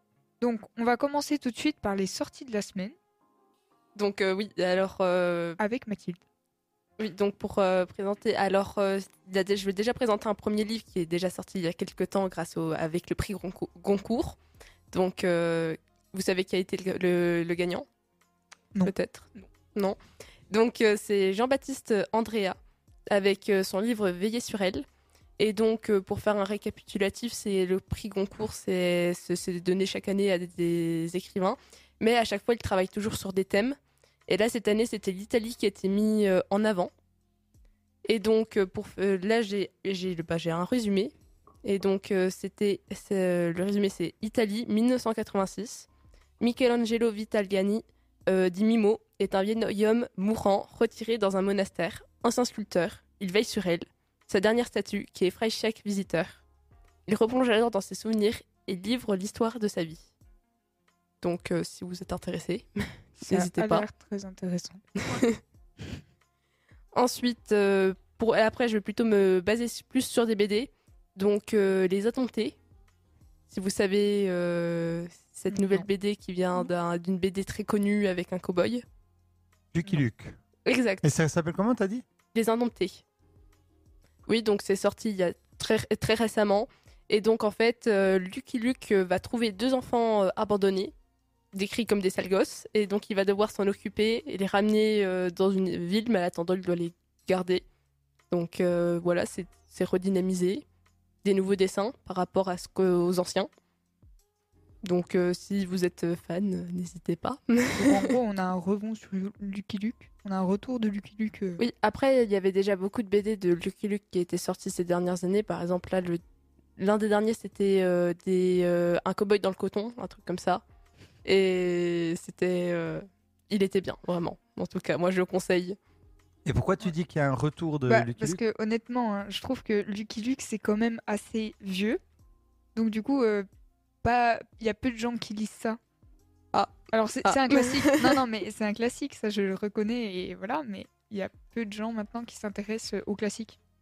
Donc, on va commencer tout de suite par les sorties de la semaine Donc euh, oui, alors euh, avec Mathilde. oui, donc pour euh, présenter, alors euh, il y a des- je vais déjà présenter un premier livre qui est déjà sorti il y a quelques temps grâce au avec le prix Gonco- Goncourt. Donc euh, vous savez qui a été le, le- le gagnant Non. Peut-être. Non. Donc euh, c'est Jean-Baptiste Andrea avec euh, son livre Veiller sur elle. Et donc, euh, pour faire un récapitulatif, c'est le prix Goncourt, c'est c'est- c'est donné chaque année à des, des écrivains, mais à chaque fois, ils travaillent toujours sur des thèmes. Et là, cette année, c'était l'Italie qui était mis euh, en avant. Et donc, euh, pour euh, là, j'ai j'ai le- bah, j'ai un résumé. Et donc, euh, c'était c'est, euh, le résumé, c'est Italie 1986. Michelangelo Vitaliani euh, dit Mimo est un vieil homme mourant retiré dans un monastère, ancien sculpteur. Il veille sur elle sa dernière statue qui effraie chaque visiteur. Il replonge alors dans ses souvenirs et livre l'histoire de sa vie. Donc, euh, si vous êtes intéressé, Ça n'hésitez a pas. l'air très intéressant. Ensuite, euh, pour, et après, je vais plutôt me baser s- plus sur des BD. Donc, euh, Les Attentés. Si vous savez, euh, cette Non. nouvelle BD qui vient d'un- d'une BD très connue avec un cow-boy. Lucky Non. Luke. Exact. Et ça s'appelle comment, t'as dit Les Indomptés. Oui, donc c'est sorti il y a très, très récemment. Et donc, en fait, euh, Lucky Luke euh, va trouver deux enfants euh, abandonnés, décrits comme des sales gosses. Et donc, il va devoir s'en occuper et les ramener euh, dans une ville, mais en attendant, il doit les garder. Donc, euh, voilà, c'est c'est redynamisé. Des nouveaux dessins par rapport à ce que- aux anciens. Donc, euh, si vous êtes fan, euh, n'hésitez pas. Donc, en gros, on a un rebond sur Lucky Luke. On a un retour de Lucky Luke. euh, Oui, après, il y avait déjà beaucoup de BD de Lucky Luke qui étaient sortis ces dernières années. Par exemple, là, le- l'un des derniers, c'était euh, des, euh, Un cowboy dans le coton, un truc comme ça. Et c'était. euh, il était bien, vraiment. En tout cas, moi, je le conseille. Et pourquoi tu dis qu'il y a un retour de Bah, Lucky parce Luke que honnêtement, hein, je trouve que Lucky Luke c'est quand même assez vieux. Donc du coup, euh, pas, il y a peu de gens qui lisent ça. Ah. Alors c'est Ah. c'est un classique. non non, mais c'est un classique, ça je le reconnais et voilà. Mais il y a peu de gens maintenant qui s'intéressent aux classiques.